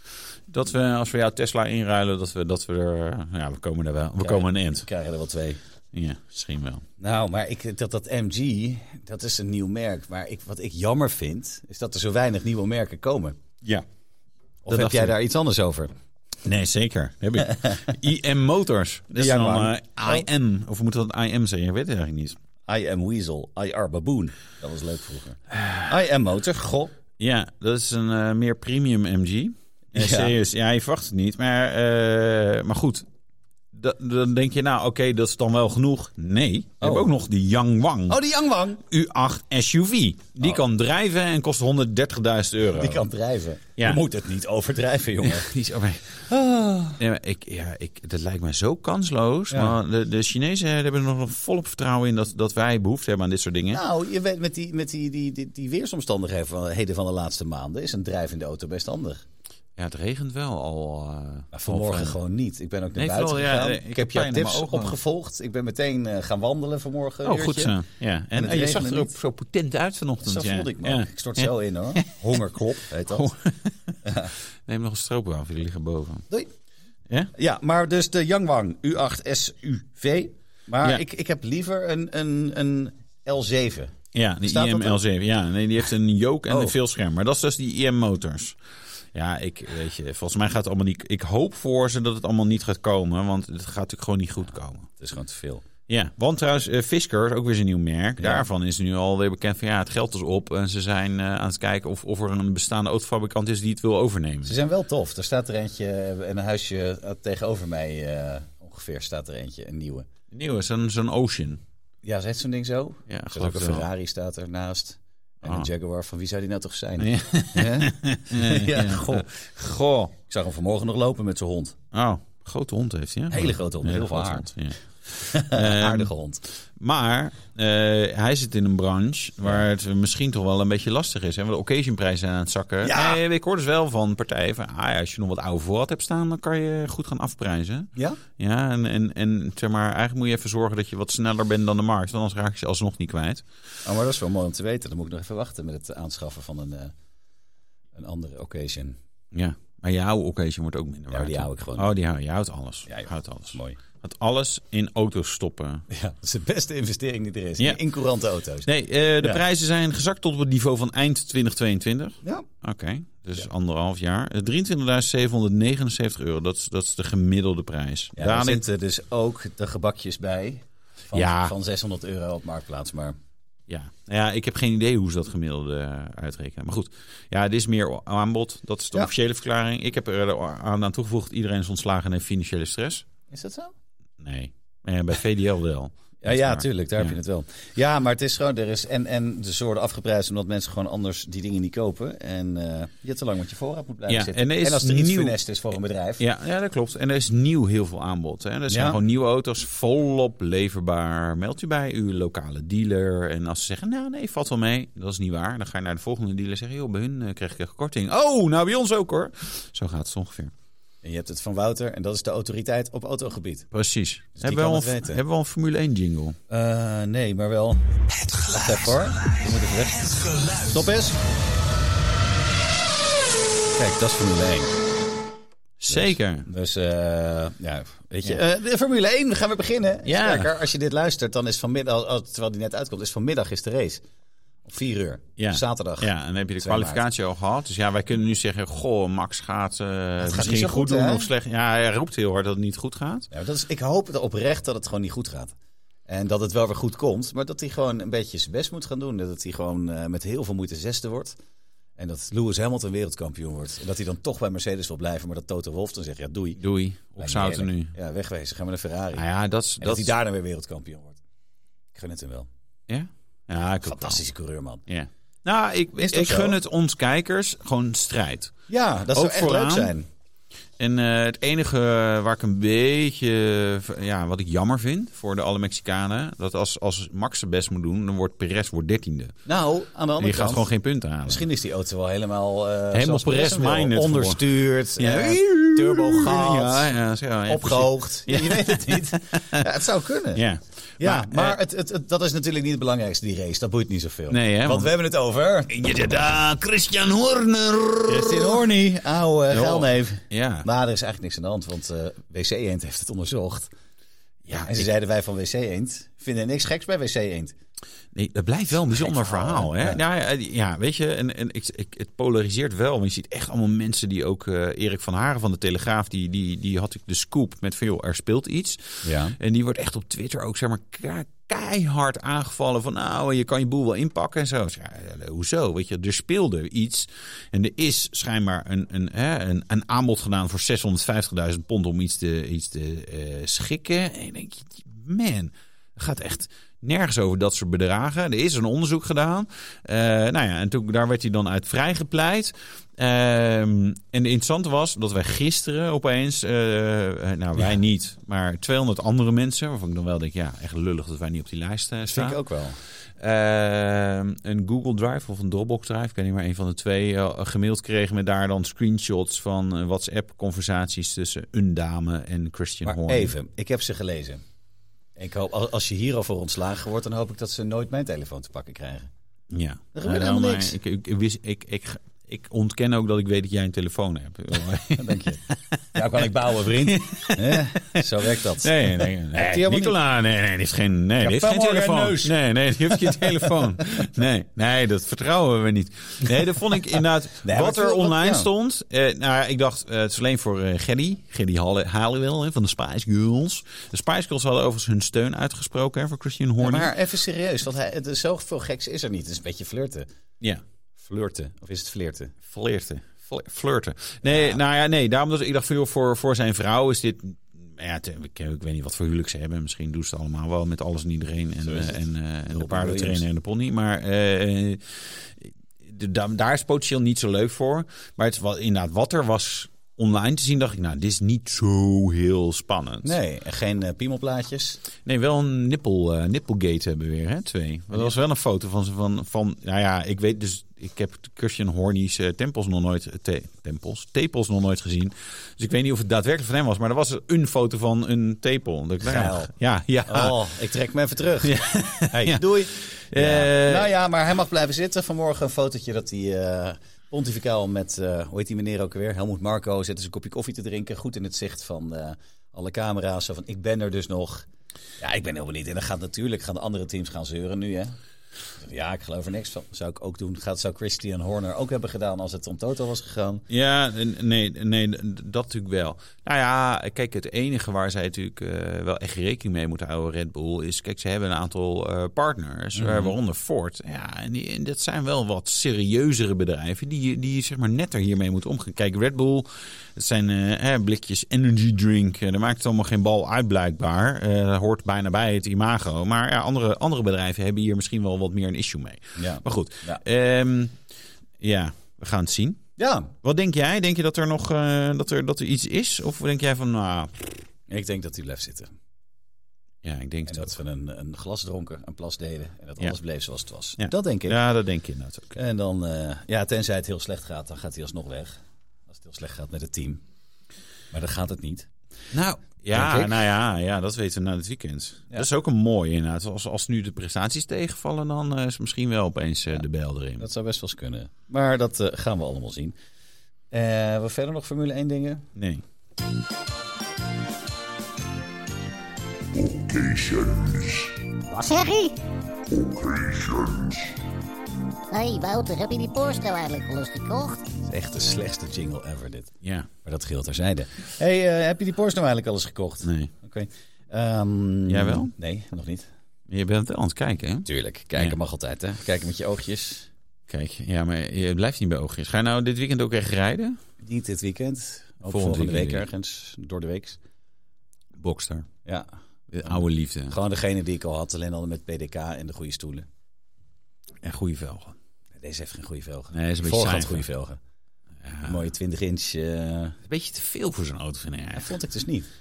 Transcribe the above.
dat we, als we jouw Tesla inruilen, dat we, dat we er... Ja, we komen er wel. We komen een eind. We krijgen er wel twee. Ja, misschien wel. Nou, maar ik, dat, dat MG, dat is een nieuw merk. Maar ik, wat ik jammer vind, is dat er zo weinig nieuwe merken komen. Ja. Of heb dacht jij ik. daar iets anders over? Nee, zeker. Heb ik. IM Motors. Dat is Ja, dan maar- eh, IM. Of moet dat IM zeggen? Ik weet het eigenlijk niet. I am Weasel, I are Baboon. Dat was leuk vroeger. Ah. I am Motor, goh. Ja, dat is een eh, meer premium MG. En Ja. serieus, ja, je verwacht het niet. Maar, eh, maar eh, goed, da- dan denk je, nou oké, dat is dan wel genoeg. Nee, we hebben ook nog die Yangwang Oh, die Yangwang. U8 SUV. Die kan drijven en kost 130.000 euro. Die kan drijven. Ja. Je moet het niet overdrijven, jongen. Die is over. Ah. Nee, maar ik, ja, ik, dat lijkt mij zo kansloos. Maar de, de Chinezen hebben er nog volop vertrouwen in dat, dat wij behoefte hebben aan dit soort dingen. Nou, je weet, met die, met die, die, die, die weersomstandigheden van, heden van de laatste maanden is een drijvende auto best handig. Ja, het regent wel al. eh, Maar vanmorgen gewoon niet. Ik ben ook naar Nee, buiten vooral, ja, gegaan. nee, ik ik, heb heb jouw pijn in mijn tips ogen. opgevolgd. Ik ben meteen eh, gaan wandelen vanmorgen. een Oh, goed uurtje. zo. Ja. En, het en je zag regende er ook niet. zo potent uit vanochtend. Zo ja. voelde ik me Ja. ook. Ik stort zo in hoor. Hongerklop, heet dat. Neem nog een stroop af, jullie liggen boven. Doei. Ja? Ja, maar dus de Yangwang U8 SUV. Maar Ja. ik, ik heb liever een, een, een L7. Ja, die Staat dat IML7. Ja, nee, die heeft een jook en Oh. een veel scherm. Maar dat is dus die IM Motors. Ja, ik weet je, volgens mij gaat het allemaal niet. Ik hoop voor ze dat het allemaal niet gaat komen, want het gaat natuurlijk gewoon niet goed komen. Het is gewoon te veel. Ja, want trouwens, eh, Fisker, ook weer zijn nieuw merk. Daarvan is nu alweer bekend van ja, het geld is op. En ze zijn eh, aan het kijken of, of er een bestaande autofabrikant is die het wil overnemen. Ze zijn wel tof. Er staat er eentje en een huisje eh, tegenover mij eh, ongeveer staat er eentje, een nieuwe. Nieuw is zo'n zo'n Ocean. Ja, zegt zo'n ding zo? Ja, Er staat geloof ook een ik wel. Ferrari staat ernaast. En Ah. een Jaguar, van wie zou die nou toch zijn? Ja. Hè? ja. ja, goh. Goh. Ik zag hem vanmorgen nog lopen met zijn hond. Oh, grote hond heeft hij. hè? Hele grote hond, Een heel veel grote haar. hond, ja. Ehm. Aardige hond. Maar eh, hij zit in een branche waar het misschien toch wel een beetje lastig is. Hè? Want de occasionprijzen zijn aan het zakken. Ja. Eh, ik hoor dus wel van partijen van... Ah, ja, als je nog wat oude voorraad hebt staan, dan kan je goed gaan afprijzen. Ja? Ja, en, en, en zeg maar, eigenlijk moet je even zorgen dat je wat sneller bent dan de markt. Want anders raak je ze alsnog niet kwijt. Oh, maar dat is wel mooi om te weten. Dan moet ik nog even wachten met het aanschaffen van een, eh, een andere occasion. Ja. Maar jouw occasion wordt ook minder Ja, waard. die hè? hou ik gewoon. Oh, die hou je. houdt alles. Ja, joh. houdt alles. Mooi. Houdt alles in auto's stoppen. Ja, dat is de beste investering die er is. Ja. In courante auto's. Nee, eh, de Ja. prijzen zijn gezakt tot op het niveau van eind 2022. Ja. Oké, dus anderhalf jaar. Eh, 23.779 euro, dat is, dat is de gemiddelde prijs. Ja, daar Daling- zitten dus ook de gebakjes bij. Van, Ja. van 600 euro op Marktplaats. Maar ja. ja, ik heb geen idee hoe ze dat gemiddelde eh, uitrekenen. Maar goed, ja, dit is meer aanbod. Dat is de Ja. officiële verklaring. Ik heb er aan, aan toegevoegd, iedereen is ontslagen en heeft financiële stress. is dat zo? Nee, Eh, bij VDL wel. Ja, Dat is ja, waar. tuurlijk. Daar Ja. heb je het wel. Ja, maar het is gewoon... Er is, en, en de soorten afgeprijsd omdat mensen gewoon anders die dingen niet kopen. En eh, je te lang met je voorraad moet blijven Ja, zitten. en er is als er iets nieuw- funest is voor een bedrijf. Ja, ja, dat klopt. En er is nieuw heel veel aanbod. Hè. Er zijn Ja. gewoon nieuwe auto's volop leverbaar. Meld u bij uw lokale dealer. En als ze zeggen, nou nee, valt wel mee. Dat is niet waar. Dan ga je naar de volgende dealer en zeggen, joh, bij hun eh, kreeg ik een korting. Oh, nou bij ons ook hoor. Zo gaat het ongeveer. En je hebt het van Wouter. En dat is de autoriteit op autogebied. Precies. hebben, kan we al het een, weten. hebben we al een Formule 1 jingle? Eh, nee, maar wel... Het geluid. Even hoor. Je moet even weg. Het geluid. Stop eens. Kijk, dat is Formule 1. Zeker. Dus, eh, ja, weet je. eh, de Formule 1, we gaan weer beginnen. Ja. Sterker, als je dit luistert, dan is vanmiddag, als- terwijl die net uitkomt, is vanmiddag is de race. Om 4 uur. Ja. Zaterdag. Ja, en dan heb je de 2 maart. kwalificatie al gehad. Dus ja, wij kunnen nu zeggen, goh, Max gaat, eh, misschien niet zo goed, goed, doen hè? of slecht. Ja, hij roept heel hard dat het niet goed gaat. Ja, maar dat is, ik hoop het oprecht dat het gewoon niet goed gaat. En dat het wel weer goed komt. Maar dat hij gewoon een beetje zijn best moet gaan doen. Dat hij gewoon eh, met heel veel moeite zesde wordt. En dat Lewis Hamilton wereldkampioen wordt. En dat hij dan toch bij Mercedes wil blijven. Maar dat Toto Wolff dan zegt, ja doei. Doei, op zouten Lijkt me nu. eerlijk. Ja, wegwezen. Ga maar naar Ferrari. Nou ja, dat is... En dat, is- hij daarna weer wereldkampioen wordt. Ik gun het hem wel. Ja? Ja, ik ook wel. Fantastische coureur, man. Ja. Nou, ik, Is dat ik zo? gun het ons kijkers gewoon strijd. Ja, dat Ook zou echt vooraan. leuk zijn. En eh, het enige waar ik een beetje, eh, ja, wat ik jammer vind voor de alle Mexicanen, dat als, als Max zijn best moet doen, dan wordt Perez wordt dertiende. Nou, aan de En je andere gaat kant... gewoon geen punten halen. Misschien is die auto wel helemaal... eh, Helemaal zoals Perez Perez wil. minded Onderstuurd, eh, turbo gehad, Ja, ja, zo, ja, opgehoogd. Je weet het niet. Ja, het zou kunnen. precies. Ja. Ja, Maar, maar, eh, het, het, het- dat is natuurlijk niet het belangrijkste, die race. Dat boeit niet zoveel. Nee, hè, want, want- we hebben het over... Inderdaad, Christian Horner. Justin Horny, oude Ja. geilneef. Ja. Maar er is eigenlijk niks aan de hand, want eh, WC Eend heeft het onderzocht. Ja, En ze ik- zeiden wij van WC Eend vinden niks geks bij WC Eend. Nee, dat blijft wel een bijzonder Gek verhaal, verhaal. Hè? hè? Ja. Ja, ja, weet je, en, en ik, ik, het polariseert wel. Want je ziet echt allemaal mensen die ook... eh, Erik van Haren van de Telegraaf, die, die, die had ik de scoop met van... joh, er speelt iets. Ja. En die wordt echt op Twitter ook, zeg maar, ka- keihard aangevallen van nou, je kan je boel wel inpakken en zo. Ik zei, ja, eh, hoezo? Weet je, er speelde iets en er is schijnbaar een, een, hè, een, een aanbod gedaan voor 650.000 pond om iets te, iets te eh, schikken. En ik denk, man, het gaat echt nergens over dat soort bedragen. Er is een onderzoek gedaan. Eh, nou ja, en toen, daar werd hij dan uit vrijgepleit. Ehm, en het interessante was dat wij gisteren opeens, eh, eh, nou wij niet, maar 200 andere mensen, waarvan ik dan wel denk, ja, echt lullig dat wij niet op die lijst eh, Vind staan. ik ook wel. Ehm, een Google Drive of een Dropbox Drive, ik weet niet maar, een van de twee, eh, gemaild kregen met daar dan screenshots van eh, WhatsApp-conversaties tussen een dame en Christian Maar Horn. even, ik heb ze gelezen. Ik hoop, al- als je hierover ontslagen wordt, dan hoop ik dat ze nooit mijn telefoon te pakken krijgen. Ja. Er Nou, gebeurt helemaal maar niks. Ik, ik, ik, wist, ik, ik, ik ontken ook dat ik weet dat jij een telefoon hebt. Dank je. Nou kan ik bouwen, vriend. Hè? Zo werkt dat. Nee, nee, nee. nee helemaal Nicola, nee, nee, die heeft geen, nee, die heeft geen Pamela telefoon. Reneus. Nee, nee, die heeft geen telefoon. Nee, nee, dat vertrouwen we niet. Nee, dat vond ik inderdaad. Nee, maar ik wat er vond dat- online ja. stond, eh, nou, ja, ik dacht, eh, het is alleen voor eh Geddy, Geddy Halle- Halliwell hè, van de Spice Girls. De Spice Girls hadden overigens hun steun uitgesproken hè, voor Christian Ja, Horner. maar even serieus, want hij, het is zoveel geks is er niet. Het is een beetje flirten. ja. Flirten, of is het flirten? Flirten. Fli- Flirten. Nee, nou ja, nee. Daarom dat ik dacht, van, joh, voor, voor zijn vrouw is dit... Ja, te- ik, ik weet niet wat voor huwelijk ze hebben. Misschien doen ze het allemaal wel met alles en iedereen. En, is eh, het. en, eh, en de Robin paardentrainer Williams. en de pony. Maar eh, eh, de- da- daar is potentieel niet zo leuk voor. Maar het is wel, inderdaad, wat er was online te zien, dacht ik... Nou, dit is niet zo heel spannend. Nee, en geen eh, piemelplaatjes. Nee, wel een nippel, eh, nippelgate hebben we weer, hè? Twee. Maar er was wel een foto van ze van, van. Nou ja, ik weet dus. Ik heb Christian Horny's eh, tempels nog nooit. eh, te- tempels? Tepels nog nooit gezien. Dus ik weet niet of het daadwerkelijk van hem was. Maar er was een foto van een tepel. Dat ik, nou ja, Geil. Ja, ja. Oh, ik trek me even terug. Hey, Ja. Doei. Eh, nou ja, maar hij mag blijven zitten. Vanmorgen een fotootje dat hij eh, pontificaal met, eh, hoe heet die meneer ook weer? Helmoet Marco zitten ze een kopje koffie te drinken. Goed in het zicht van eh, alle camera's. Zo van, ik ben er dus nog. Ja, ik ben heel benieuwd. En dan gaat natuurlijk gaan de andere teams gaan zeuren nu, hè? Ja, ik geloof er niks van. Zou ik ook doen. Gaat, zou Christian Horner ook hebben gedaan als het om Toto was gegaan? Ja, n- nee, nee, d- dat natuurlijk wel. Nou ja, kijk, het enige waar zij natuurlijk eh, wel echt rekening mee moeten houden, Red Bull, is, kijk, ze hebben een aantal eh, partners, Mhm. eh, waaronder Ford. Ja, en, die, en dat zijn wel wat serieuzere bedrijven die, die zeg maar netter hiermee moeten omgaan. Kijk, Red Bull, het zijn eh, hè, blikjes energy drink, eh, daar maakt het allemaal geen bal uit blijkbaar. Eh, dat hoort bijna bij het imago. Maar ja, andere, andere bedrijven hebben hier misschien wel wat meer een issue mee. Ja. Maar goed, Ja. ehm, ja we gaan het zien. Ja, Wat denk jij? Denk je dat er nog eh, dat er, dat er iets is? Of denk jij van, nou, ik denk dat hij blijft zitten. ja, ik denk En dat. dat we een, een glas dronken, een plas deden. En dat Ja. alles bleef zoals het was. Ja. Dat denk ik. Ja, dat denk je inderdaad ook. En dan, eh, ja, tenzij het heel slecht gaat, dan gaat hij alsnog weg. Als het heel slecht gaat met het team. Maar dan gaat het niet. Nou, ja, Denk ik. nou ja, ja, dat weten we na dit weekend. Ja. Dat is ook een mooie inderdaad. Als, als nu de prestaties tegenvallen, dan eh, is misschien wel opeens eh, de bel erin. Dat zou best wel eens kunnen. Maar dat eh, gaan we allemaal zien. Eh wat verder nog Formule 1 dingen? Nee. Wat zeg je? Hé, hey, Wouter, heb je die Porsche nou eigenlijk al eens gekocht? Het is echt de slechtste jingle ever dit. Ja, Maar dat geldt terzijde. hey, eh, heb je die Porsche nou eigenlijk al eens gekocht? nee. Oké. Ehm, Jij wel? Nee, nog niet. Je bent wel aan het kijken, hè? Tuurlijk, kijken Ja. mag altijd hè. Kijken met je oogjes. Kijk, ja, maar je blijft niet bij oogjes. Ga je nou dit weekend ook echt rijden? Niet dit weekend. Ook Volgend volgende week weekend. ergens, door de week. Boxster. Ja, De oude liefde. gewoon degene die ik al had, alleen al met PDK en de goede stoelen. En goede velgen. Deze heeft geen goede velgen. Nee, is een beetje Vorige had saai. goede velgen. Een mooie 20 inch. eh Een beetje te veel voor zo'n auto, vind ik dat eigenlijk. vond ik dus niet.